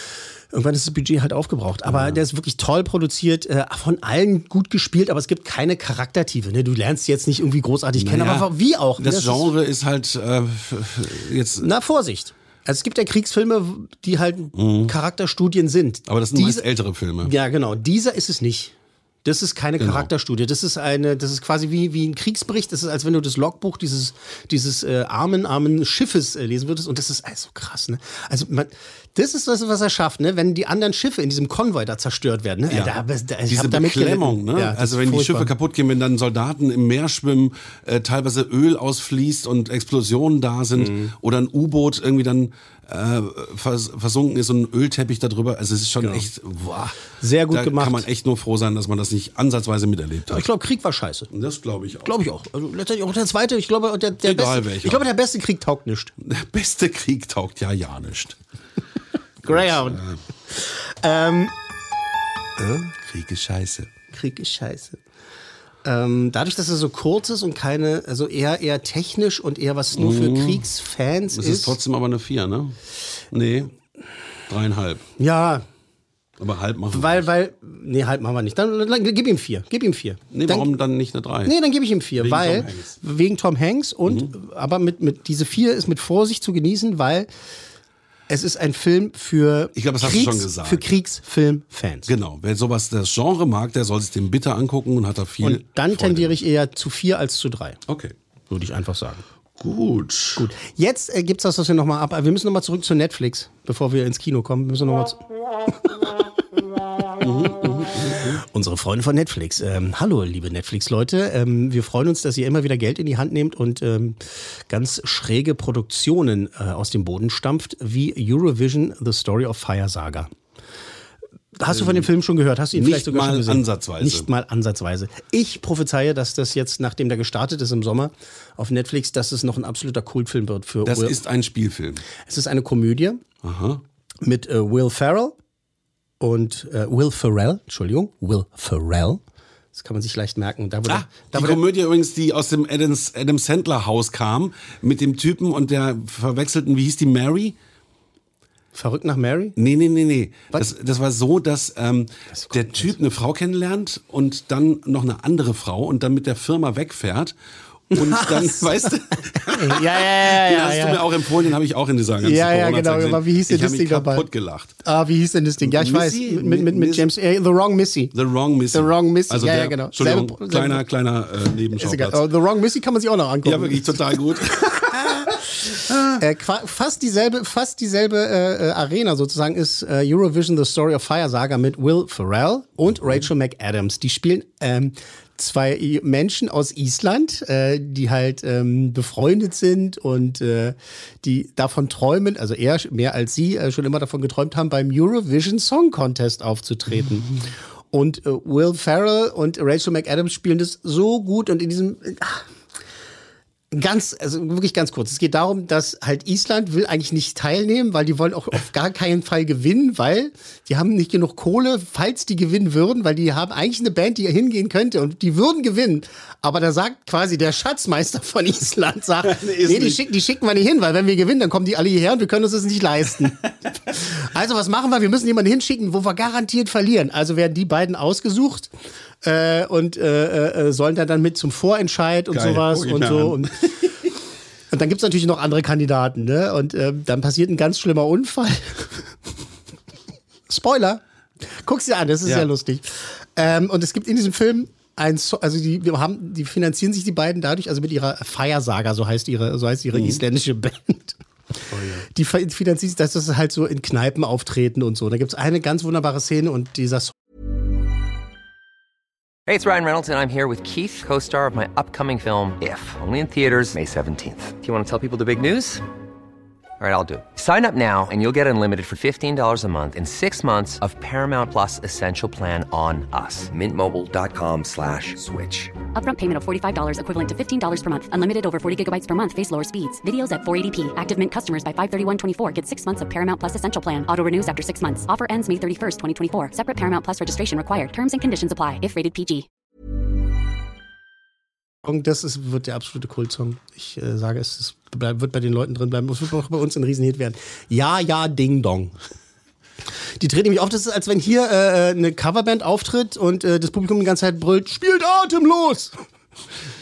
Irgendwann ist das Budget halt aufgebraucht. Aber der ist wirklich toll produziert, äh, von allen gut gespielt, aber es gibt keine Charaktertiefe. Ne? Du lernst jetzt nicht irgendwie großartig kennen, Naja, aber wie auch. ne? Das ist- Genre ist halt äh, jetzt. na, Vorsicht. Also es gibt ja Kriegsfilme, die halt Charakterstudien sind. Mhm. Aber das sind Diese, meist ältere Filme. Ja, genau. Dieser ist es nicht. Das ist keine Genau. Charakterstudie. Das ist eine, das ist quasi wie, wie ein Kriegsbericht. Das ist, als wenn du das Logbuch dieses, dieses äh, armen, armen Schiffes äh, lesen würdest. Und das ist also krass, ne? Also man, das ist das, was er schafft, ne? Wenn die anderen Schiffe in diesem Konvoi da zerstört werden, ne? Ja. Da, da, ich Diese Beklemmung, ne? Ja, also wenn die. Schiffe kaputt gehen, wenn dann Soldaten im Meer schwimmen, äh, teilweise Öl ausfließt und Explosionen da sind Mhm. oder ein U-Boot irgendwie dann äh, vers versunken ist und ein Ölteppich darüber. Also es ist schon echt, boah, Genau. Sehr gut da gemacht. kann man echt nur froh sein, dass man das nicht ansatzweise miterlebt hat. Ich glaube, Krieg war scheiße. das glaube ich auch. Glaube ich auch. Also letztendlich auch der zweite, ich glaube, der, der Egal beste, welcher. ich glaube, der beste Krieg taugt nicht. Der beste Krieg taugt ja ja nicht. Greyhound. Ähm, Krieg ist scheiße. Krieg ist scheiße. Ähm, dadurch, dass er so kurz ist und keine, also eher eher technisch und eher was nur für Kriegsfans Es ist. ist trotzdem aber eine vier, ne? Nee, dreieinhalb. ja, Aber halb machen wir weil, nicht. weil, nee, halt machen wir nicht. Dann, dann gib ihm vier. Gib ihm vier. Nee, dann, warum dann nicht eine drei? Nee, dann gebe ich ihm vier, Wegen weil Tom wegen Tom Hanks und aber mit, mit diese vier ist mit Vorsicht zu genießen, weil es ist ein Film für Ich glaub, das hast du schon gesagt. für Kriegsfilmfans. Genau, wer sowas das Genre mag, der soll sich den bitte angucken und hat da viel. Und dann Freude tendiere ich eher zu vier als zu drei, Okay. würde ich einfach sagen. Gut. Gut, jetzt äh, gibt's das, was wir nochmal ab. Wir müssen nochmal zurück zu Netflix, bevor wir ins Kino kommen. Wir müssen noch mal zu Unsere Freunde von Netflix. Ähm, hallo, liebe Netflix-Leute. Ähm, wir freuen uns, dass ihr immer wieder Geld in die Hand nehmt und ähm, ganz schräge Produktionen äh, aus dem Boden stampft, wie Eurovision The Story of Fire Saga. Hast du von dem Film schon gehört? Hast du ihn nicht vielleicht sogar mal schon gesehen? ansatzweise. Nicht mal ansatzweise. Ich prophezeie, dass das jetzt, nachdem der gestartet ist im Sommer auf Netflix, dass es noch ein absoluter Kultfilm wird für Das Will. ist ein Spielfilm. Es ist eine Komödie Aha. mit äh, Will Ferrell und äh, Will Ferrell, Entschuldigung, Will Ferrell. Das kann man sich leicht merken. Da wurde, Ah, da die wurde, Komödie übrigens, die aus dem Adams, Adam Sandler Haus kam, mit dem Typen und der verwechselten, wie hieß die Mary? verrückt nach Mary? Nee, nee, nee, nee. Das, das war so, dass ähm, der Typ eine Frau kennenlernt und dann noch eine andere Frau und dann mit der Firma wegfährt. Und dann, weißt du, Ja, ja, ja, den hast du mir auch empfohlen, den habe ich auch in dieser ganzen Ja, ja, genau, aber wie hieß denn ich das Ding dabei? kaputt gelacht. Ah, wie hieß denn das Ding? Ja, ich weiß. Mit, mit, mit James, The Wrong Missy. The Wrong Missy. The Wrong Missy, Also ja, ja, genau. Entschuldigung, kleiner, kleiner äh. Nebenschauplatz. Aber The Wrong Missy kann man sich auch noch angucken. Ja, wirklich total gut. Äh, fast dieselbe, fast dieselbe äh, äh, Arena sozusagen ist äh, Eurovision The Story of Fire Saga mit Will Ferrell und Rachel McAdams. Die spielen ähm, zwei Menschen aus Island, äh, die halt ähm, befreundet sind und äh, die davon träumen, also er mehr als sie äh, schon immer davon geträumt haben, beim Eurovision Song Contest aufzutreten. Und äh, Will Ferrell und Rachel McAdams spielen das so gut und in diesem ach, Ganz, also wirklich ganz kurz. Es geht darum, dass halt Island will eigentlich nicht teilnehmen, weil die wollen auch auf gar keinen Fall gewinnen, weil die haben nicht genug Kohle, falls die gewinnen würden, weil die haben eigentlich eine Band, die hingehen könnte und die würden gewinnen. Aber da sagt quasi der Schatzmeister von Island, sagt, nee, die, schick, die schicken wir nicht hin, weil wenn wir gewinnen, dann kommen die alle hierher und wir können uns das nicht leisten. also was machen wir? Wir müssen jemanden hinschicken, wo wir garantiert verlieren. Also werden die beiden ausgesucht äh, und äh, äh, sollen dann, dann mit zum Vorentscheid und Geil. sowas ich und so. Und Und dann gibt es natürlich noch andere Kandidaten, ne? Und ähm, dann passiert ein ganz schlimmer Unfall. Spoiler. Guck's dir an, das ist ja, Ja. lustig. Ähm, und es gibt in diesem Film ein, so also die, wir haben, die finanzieren sich die beiden dadurch, also mit ihrer Feiersaga, so heißt ihre, so heißt ihre isländische Band. Die fi- finanzieren sich, dass das halt so in Kneipen auftreten und so. Da gibt es eine ganz wunderbare Szene und dieser Song Hey, it's Ryan Reynolds, and I'm here with Keith, co star of my upcoming film, If, only in theaters, May 17th. Do you want to tell people the big news? All right, I'll do it. Sign up now and you'll get unlimited for $15 a month and six months of Paramount Plus Essential Plan on us. Mintmobile.com slash switch. Upfront payment of $45 equivalent to $15 per month. Unlimited over 40 gigabytes per month. Face lower speeds. Videos at 480p. Active Mint customers by 531.24 get six months of Paramount Plus Essential Plan. Auto renews after six months. Offer ends May 31st, 2024. Separate Paramount Plus registration required. Terms and conditions apply if rated PG. Das ist, wird der absolute Kultsong. Ich äh, sage, es ist, bleib, wird bei den Leuten drin bleiben. Es wird auch bei uns ein Riesenhit werden. Ja, ja, Ding Dong. Die treten nämlich auf, das ist, als wenn hier äh, eine Coverband auftritt und äh, das Publikum die ganze Zeit brüllt, spielt atemlos!